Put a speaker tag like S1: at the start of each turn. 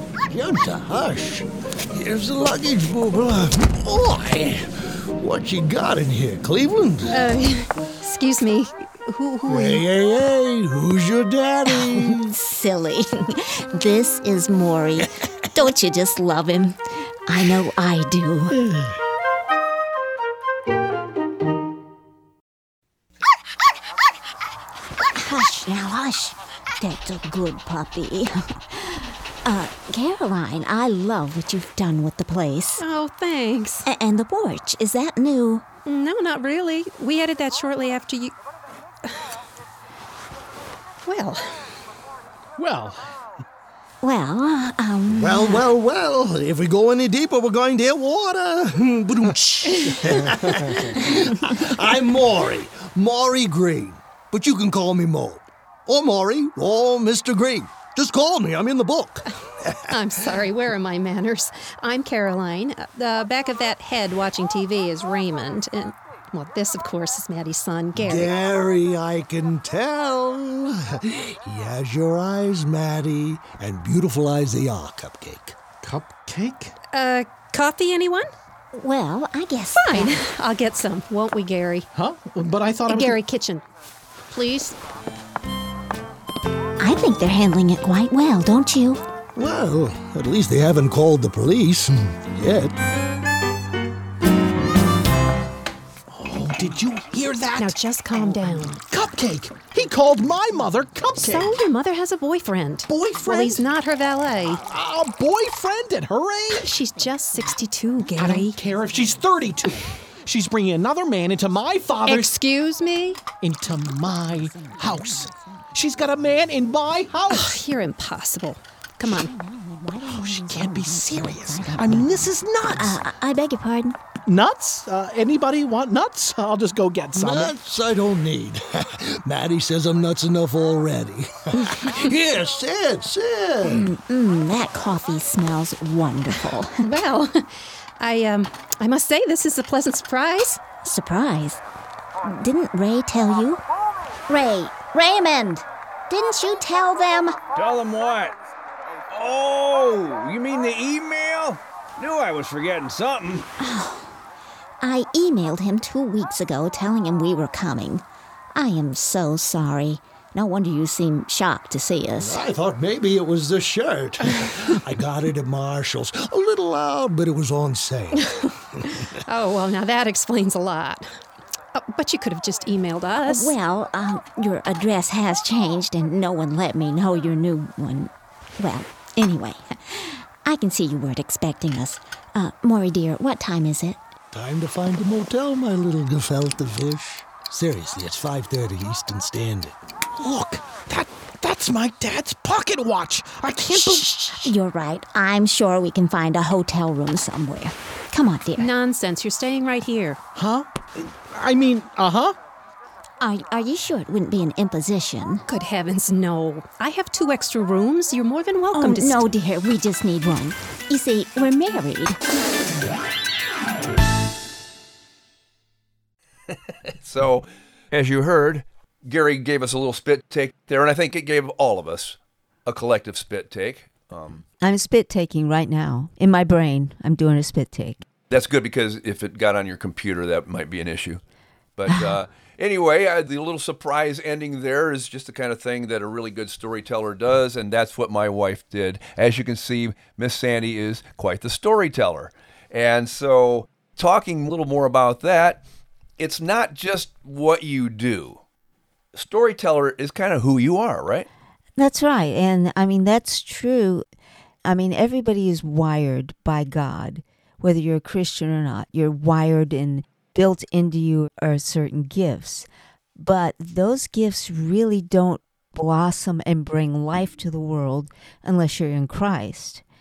S1: Yenta, hush. Here's the luggage, Boobla. Boy, what you got in here, Cleveland?
S2: Excuse me. Who, who are you?
S1: hey, hey, hey, who's your daddy?
S3: Silly. This is Maury. Don't you just love him? I know I do. Hush now, hush. That's a good puppy. Uh, Caroline, I love what you've done with the place.
S2: Oh, thanks.
S3: A- and the porch, is that new?
S2: No, not really. We added that shortly after you. Well,
S4: Well,
S3: Well, um,
S1: well, well, well. If we go any deeper, we're going to hit water. Ba-doom-tsh. I'm Maury, Maury Green. But you can call me Mo. Or Maury, or Mr. Green. Just call me. I'm in the book.
S2: I'm sorry. Where are my manners? I'm Caroline. Uh, The back of that head watching TV is Raymond. And, well, this, of course, is Maddie's son, Gary.
S1: Gary, I can tell. He has your eyes, Maddie, and beautiful eyes they are, Cupcake.
S4: cupcake?
S2: Uh, coffee, anyone?
S3: well, I guess.
S2: Fine. I'll get some, won't we, Gary?
S4: Huh? But I thought I was.
S2: Gary Kitchen. Please?
S3: I think they're handling it quite well, don't you?
S1: Well, at least they haven't called the police yet.
S4: Did you hear that? Oh,
S2: Now just calm down.
S4: cupcake. He called my mother cupcake.
S2: So, your mother has a boyfriend.
S4: Boyfriend?
S2: Well, he's not her valet.
S4: a boyfriend at her age.
S2: She's just 62,
S4: I
S2: Gary.
S4: don't care if she's 32. She's bringing another man into my father's
S2: Excuse me?
S4: into my house. She's got a man in my house.
S2: You're impossible. Come on.
S4: Oh, she can't be serious. I mean, this is
S2: Uh,
S4: nuts.
S3: I, I beg your pardon.
S4: nuts? Uh, anybody want nuts? I'll just go get some.
S1: Nuts I don't need. Maddie says I'm nuts enough already. Here, sit, sit.
S3: Mm, that coffee smells wonderful.
S2: Well, I um I must say this is a pleasant surprise.
S3: Surprise. Didn't Ray tell you? Ray, Raymond, didn't you tell them?
S5: Tell them what? Oh, you mean the email? Knew I was forgetting something.
S3: I emailed him two weeks ago telling him we were coming. I am so sorry. No wonder you seem shocked to see us.
S1: I thought maybe it was the shirt. I got it at Marshall's. A little loud, but it was on sale.
S2: Oh well, now that explains a lot. Oh, but you could have just emailed us.
S3: Well, um, your address has changed, and no one let me know your new one. Well, anyway, I can see you weren't expecting us. Uh, Maury, dear, what time is it?
S1: Time to find a motel, my little gefilte fish. Seriously, it's 5.30 Eastern Standard.
S4: Look, that that's my dad's pocket watch. I can't believe.
S3: You're right. I'm sure we can find a hotel room somewhere. Come on, dear.
S2: Nonsense. You're staying right here.
S4: Huh? I mean, uh huh.
S3: Are, are you sure it wouldn't be an imposition?
S2: Good heavens, no. I have two extra rooms. You're more than welcome
S3: oh,
S2: to
S3: no,
S2: st-
S3: dear. We just need one. You see, we're married.
S6: So, as you heard, Gary gave us a little spit take there, and I think it gave all of us a collective spit take. Um,
S7: I'm spit taking right now. In my brain, I'm doing a spit take.
S6: that's good because if it got on your computer, that might be an issue. But uh, anyway, uh, the little surprise ending there is just the kind of thing that a really good storyteller does, and that's what my wife did. As you can see, Miss Sandy is quite the storyteller. And so, talking a little more about that, it's not just what you do. Storyteller is kind of who you are, right?
S7: That's right. And I mean, that's true. I mean, everybody is wired by God, whether you're a Christian or not. You're wired and built into you are certain gifts. But those gifts really don't blossom and bring life to the world unless you're in Christ.